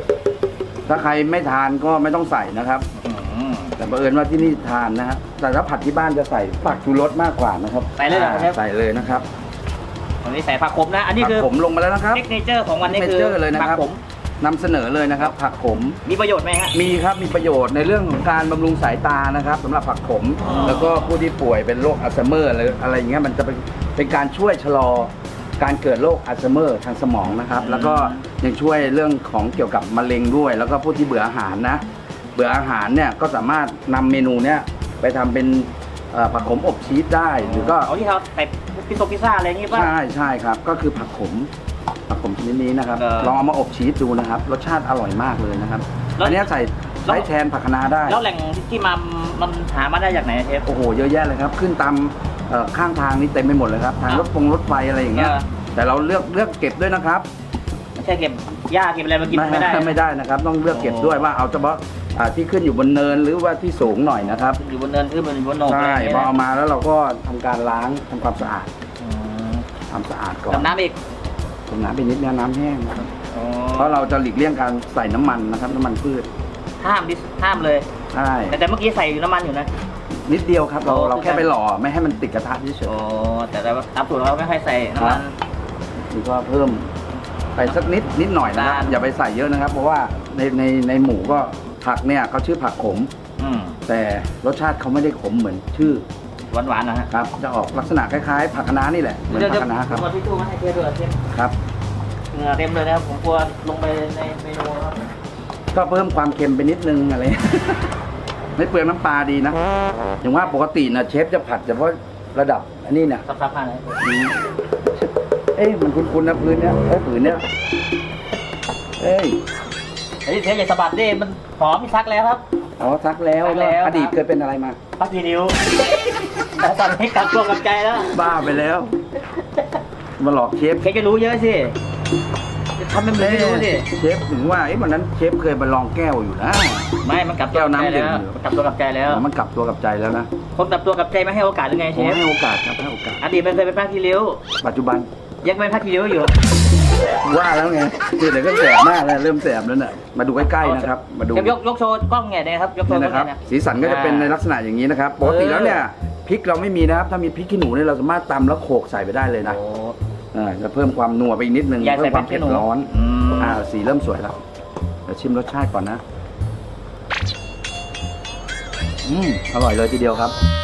ถ้าใครไม่ทานก็ไม่ต้องใส่นะครับอืมแต่บังเอิญว่าที่นี่ทานนะครับแต่ถ้าผัดที่บ้านจะใส่ผักชูรสมากกว่านะครับ ใส่เลยเหรอครับเชฟใส่เลยนะครับวันนี้ใส่ผักขมนะ อันนี้คือผักผมลงมาแล้วนะครับเทคเนเจอร์ของวันนี้คือ Signature เลยนะครับผักขม นำเสนอเลยนะครับ ผักขม มีประโยชน์ไหมฮะ มีครับมีประโยชน์ในเรื่องของการบำรุงสายตานะครับสำหรับผักขมอ๋อแล้วก็ผู้ที่ป่วยเป็นโรคอัลไซเมอร์หรืออะไรอย่างเงี้ยมันจะเป็นเป็นการช่วยชะลอการเกิดโรคอัลไซเมอร์ทางสมองนะครับ แล้วก็ยังช่วยเรื่องของเกี่ยวกับมะเร็งด้วย แล้วก็ผู้ที่เบื่ออาหารนะ เบื่ออาหารเนี่ยก็สามารถนำเมนูเนี้ยไปทำเป็นเอ่อผักขมอบชีสได้หรือก็ เอาที่เขาใส่พิซซ่งพิซซ่าอะไรอย่างงี้ป่ะ ใช่ใช่ครับ ก็คือผักขม ผักขมชนิดนี้นะครับ เออลองเอามาอบชีสดูนะครับ รสชาติอร่อยมากเลยนะครับ แล้วอันเนี้ยใส่แล้ว ใช้แทนผักคะน้าได้ แล้วแหล่งที่มามันหามาได้จากไหนอะเชฟ โอ้โห เยอะแยะเลยครับ ขึ้นตามเอ่อข้างทางนี่เต็มไปหมดเลยครับ ทางอะรถฟงรถไฟอะไรอย่างเงี้ย เออ แต่เราเลือกเลือกเก็บด้วยนะครับ ไม่ใช่เก็บหญ้าเก็บอะไรมากินไม่ได้ ไม่ได้นะครับ ต้องเลือกเก็บโอ้ด้วยว่าเอาเฉพาะอ่าที่ขึ้นอยู่บนเนินหรือว่าที่สูงหน่อยนะครับ อยู่บนเนินขึ้นบนบนโหนกอะไรใช่อย่างเงี้ยพอเอามาแล้วเราก็ทำการล้างทำความสะอาดอืมทำสะอาดก่อนกับน้ำอีกผ มน้ำไปนิดเดียวน้ำแห้งนะครับ อ๋อเพราะเราจะหลีกเลี่ยงการใส่น้ำมันนะครับ น้ำมันพืชห้ามดิห้ามเลย ใช่แต่แต่เมื่อกี้ใส่น้ำมันอยู่นะ นิดเดียวครับเราโอ้เราแค่ไปหล่อไม่ให้มันติดกระทะเฉยโอ้แต่แต่ว่าตามสูตรเราไม่ค่อยใส่น้ำมันๆนี่ก็เพิ่มไปสักนิดนิดหน่อยนะครับน้ำอย่าไปใส่เยอะนะครับ เพราะว่าในในในหมูก็ผักเนี่ยเขาชื่อผักขม อืมแต่รสชาติเขาไม่ได้ขมเหมือนชื่อ หวานหวานๆนะฮะครับจะออกลักษณะคล้ายๆ ผักคะน้านี่แหละเหมือนผักคะน้าครับผมเอาทิชชู่มาให้เชฟด้วยเชฟครับเหงื่อเต็มเลยนะครับผมกลัวลงไปในเมนูครับก็เพิ่มความเค็มไปนิดนึงอะไรไม่เปลืองน้ำปลาดีนะอย่างว่าปกตินะเชฟจะผัดเฉพาะระดับอันนี้เนี่ยซับซับๆให้นะอืมเอ้ยมันคุ้นๆนะพื้นเนี้ยเอ้ยผืนเนี้ยเอ้ยไอ้ยเชฟอย่าสะบัดดิมันหอมมีซักแล้วครับอ๋อซักแล้วซักแล้วอดีตเคยเป็นอะไรมาพักทีนิ้ว แต่ตอนนี้กลับตัวกลับใจแล้วบ้าไปแล้ว มาหลอกเชฟเชฟจะรู้เยอะสิจะทำเป็นไม่รู้สิเชฟถึงว่าเอ้ยวันนั้นเชฟเคยไปลองแก้วอยู่นะ ไม่มันกลับตัวกลับใจแล้วแก้วน้ำดื่มมันกลับตัวกลับใจแล้วมันกลับตัวกลับใจแล้วนะคนกลับตัวกลับใจไม่ให้โอกาสหรือไงเชผมฟให้โอกาสครับให้โอกาส อดีตมันเคยเป็นพักทีนิ้วปัจจุบันยังเป็นพักทีนิ้วอยู่ว่าแล้วไงคือเดี๋ยวก็แสบมากแล้วเริ่มแสบแล้วเนี่ยมาดูใกล้ๆนะครับ มาดูเชฟยกยกโชว์กล้องไงเนี่ยครับยกโชนี่ว์กล้นะองครับ ไงเนี่ยสีสันก็จะเป็นในลักษณะอย่างนี้นะครับปกติแล้วเนี่ย พริกเราไม่มีนะครับ ถ้ามีพริกขี้หนูเนี่ยเราสามารถตำแล้วโขลกใส่ไปได้เลยนะโอ้อ่าจะเพิ่มความนัวไปอีกนิดนึงอย่าเพิ่ใส่มความเป็นพริเผ็กดหนู ร้อนอืมอ่าสีเริ่มสวยแล้วเดี๋ยวชิมรสชาติก่อนนะ อืมอร่อยเลยทีเดียวครับ